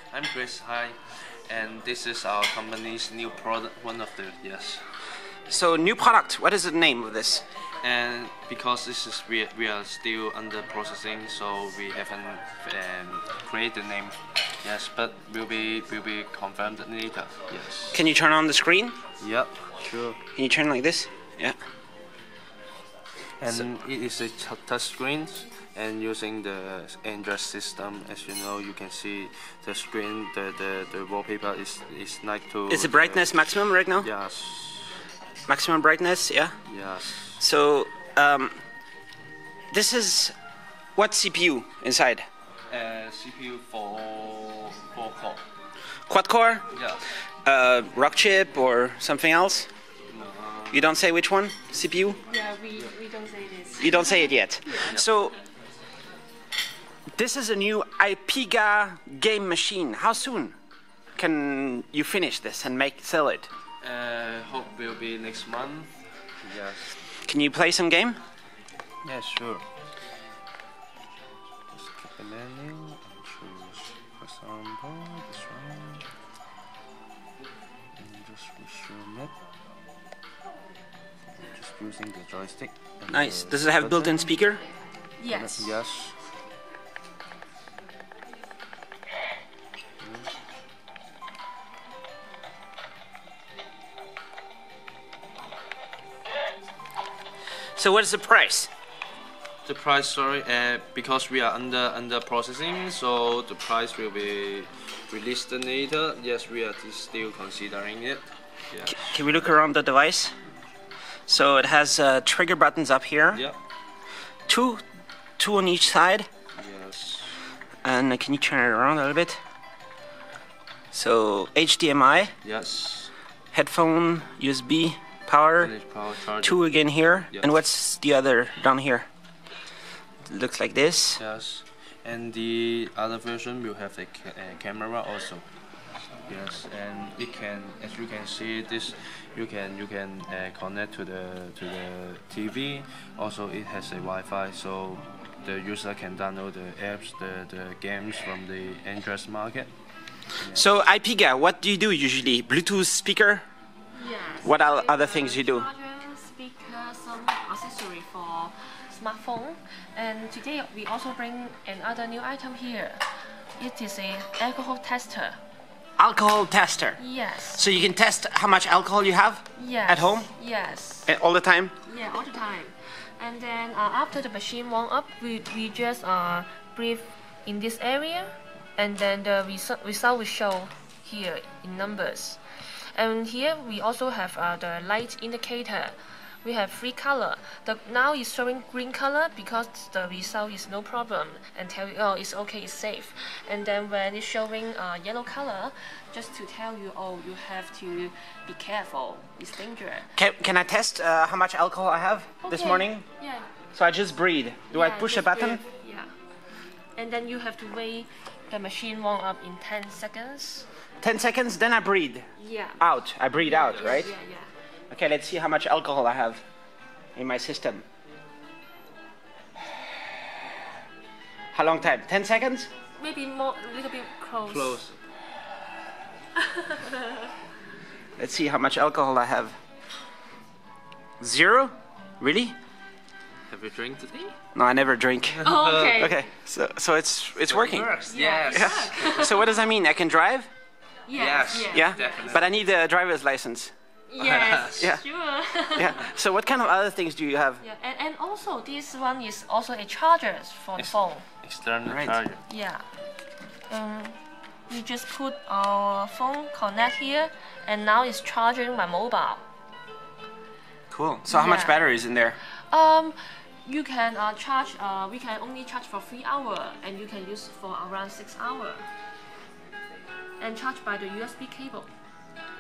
I'm Chris. Hi, and this is our company's new product. One of the yes, So new product. What is the name of this? and because this is we, we are still under processing, so we haven't um, created the name. Yes, but will be will be confirmed later. Yes. Can you turn on the screen? Yep. Sure. Can you turn like this? Yeah. And it is a touch screen, and using the Android system, as you know, you can see the screen. The the, the wallpaper is is like to. Is the brightness maximum right now? Yes. Maximum brightness. Yeah. Yes. So um, this is what CPU inside? Uh, CPU for four core. Quad core, Yes. uh, Rockchip, or something else? You don't say which one? CPU? Yeah, we, we don't say this. You don't say it yet. Yeah. So this is a new iPega game machine. How soon can you finish this and make sell it? Uh, hope we will be next month. Yes. Can you play some game? Yeah, sure. Just click the menu and choose, for example, this one. And just resume it. Just using the joystick. Nice. the Does it have built-in speaker? Yes. Yes. So what is the price? The price, sorry, uh, because we are under under processing, so the price will be released later. Yes, we are still considering it. Yeah. Can we look around the device? So it has uh, trigger buttons up here, Yeah. two, two on each side. Yes. And uh, can you turn it around a little bit? So HDMI, Yes. headphone, USB, power, power two again here. Yes. And what's the other down here? It looks like this. Yes. And the other version will have a ca- uh, camera also. Yes, and it can, as you can see, this you can you can uh, connect to the to the TV. Also, it has a Wi-Fi, so the user can download the apps, the, the games from the Android market. So iPega, what do you do usually? Bluetooth speaker? Yes. What are With other things you do? Charger, speaker, some accessory for smartphone. And today we also bring another new item here. It is a alcohol tester. Alcohol tester. Yes. So you can test how much alcohol you have Yes. at home Yes. uh, all the time? Yeah, all the time. And then uh, after the machine warm up, we, we just uh, breathe in this area, and then the result, result will show here in numbers. And here we also have uh, the light indicator. We have three color. The now is showing green color because the result is no problem and tell you oh it's okay it's safe. And then when it's showing uh, yellow color, just to tell you oh you have to be careful. It's dangerous. Can, can I test uh, how much alcohol I have this Okay. morning? Yeah. So I just breathe. Do I push a button? breathe, Yeah. And then you have to wait the machine warm up in 10 seconds. 10 seconds, then I breathe Yeah. out. I breathe out, right? Yeah, yeah. Okay, let's see how much alcohol I have in my system. How long time? 10 seconds? Maybe more, a little bit close. Close. Let's see how much alcohol I have. Zero? Really? Have you drank today? No, I never drink. Oh, okay. Okay, so so it's it's working. Works. Yeah. Yes. So what does that mean? I can drive? Yes. Yes. Yes. Yeah. Definitely. But I need a driver's license. Yes. Yeah. Sure. Yeah. So what kind of other things do you have? yeah. And, and also this one is also a charger for the phone. External Right. charger. Yeah. Um, we just put our phone connect here, and now it's charging my mobile. Cool. So how much Yeah. battery is in there? Um, you can uh, charge. Uh, we can only charge for three hour, and you can use for around six hour. And charge by the USB cable.